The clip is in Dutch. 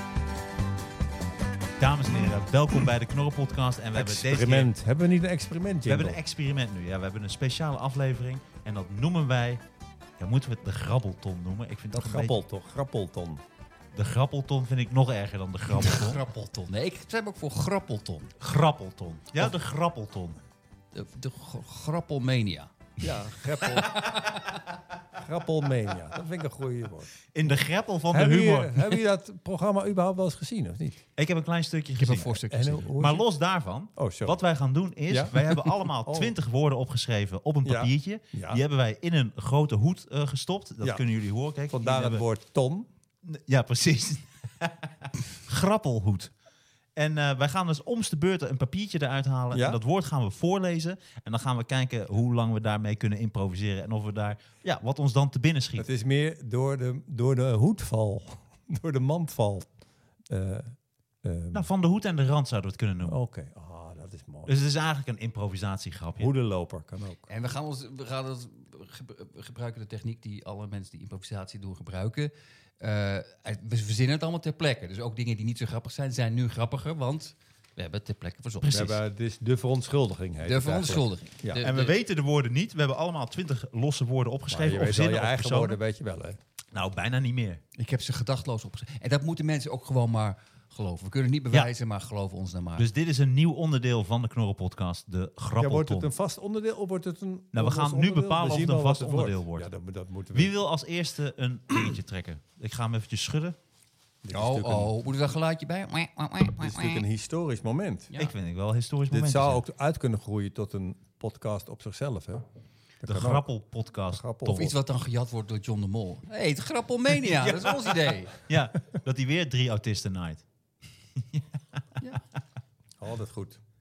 Dames en heren, welkom bij de Knorren Podcast. En we hebben deze keer, Experiment. Hebben we niet een experiment, we hebben een experiment nu. Ja, we hebben een speciale aflevering en dat noemen wij. Ja, moeten we het de grabbelton noemen? Ik vind dat een Grappelton. Grappelton. beetje- de grabbelton vind ik nog erger dan de grabbelton. Grappelton. Nee, ik heb ook voor grappelton. grappelton. Ja, de grappelton. De, de gr- grappelmania. Ja, grappel. Grappelmania. Dat vind ik een goede woord. In de greppel van Hebben de humor. jullie, hebben jullie dat programma überhaupt wel eens gezien, of niet? Ik heb een klein stukje Ik heb een gezien. voorstukje En hoe- gezien. hoe is Maar het? los daarvan, Oh, sorry. wat wij gaan doen is, Ja? wij hebben allemaal Oh. twintig woorden opgeschreven op een Ja. papiertje. Ja. Die hebben wij in een grote hoed eh, gestopt. Dat Ja. kunnen jullie horen. Kijk, Vandaar hier het hebben- woord ton. Ja, precies. Grappelhoed. En eh, wij gaan dus omste de beurt een papiertje eruit halen. Ja? En dat woord gaan we voorlezen. En dan gaan we kijken hoe lang we daarmee kunnen improviseren. En of we daar, ja, wat ons dan te binnen schiet. Het is meer door de, door de hoedval. Door de mandval. Eh, ehm, Nou, van de hoed en de rand zouden we het kunnen noemen. Oké, ah, dat is mooi. Dus het is eigenlijk een improvisatiegrapje. Hoedenloper kan ook. En we gaan, ons, we gaan ons, ge- gebruiken de techniek die alle mensen die improvisatie doen gebruiken. Eh, we verzinnen het allemaal ter plekke. Dus ook dingen die niet zo grappig zijn, zijn nu grappiger, want we hebben het ter plekke verzonnen. We Precies. hebben, het is de verontschuldiging. Heet De het eigenlijk. verontschuldiging. Ja. De- En we de- weten de woorden niet. We hebben allemaal twintig losse woorden Maar je opgeschreven. Of weet wel je zinnen of eigen personen. woorden, weet je wel, hè? Nou, bijna niet meer. Ik heb ze gedachtloos opgezet. En dat moeten mensen ook gewoon maar geloven. We kunnen het niet bewijzen, maar geloven ons dan maar. Dus dit is een nieuw onderdeel van de Knorren Podcast. De Ja, wordt het grappelton. een vast onderdeel of wordt het een... Nou, we gaan los nu onderdeel? bepalen We of zien het een wel wat vast onderdeel wordt. Ja, dat, dat moeten we... Wie wil als eerste een dingetje trekken? Ik ga hem eventjes schudden. Dit is oh, natuurlijk een- oh, moet er dat geluidje bij? Dit is natuurlijk een historisch moment. Ja. Ik vind het wel een historisch Dit moment. zou ook uit kunnen groeien tot een podcast op zichzelf, hè? Dat De kan ook. grappelpodcast. De grappel. Top. Of iets wat dan gejat wordt door John de Mol. Hé, hey, het grappelmania, dat is ons idee. Ja, dat hij weer drie autisten naait. Altijd goed.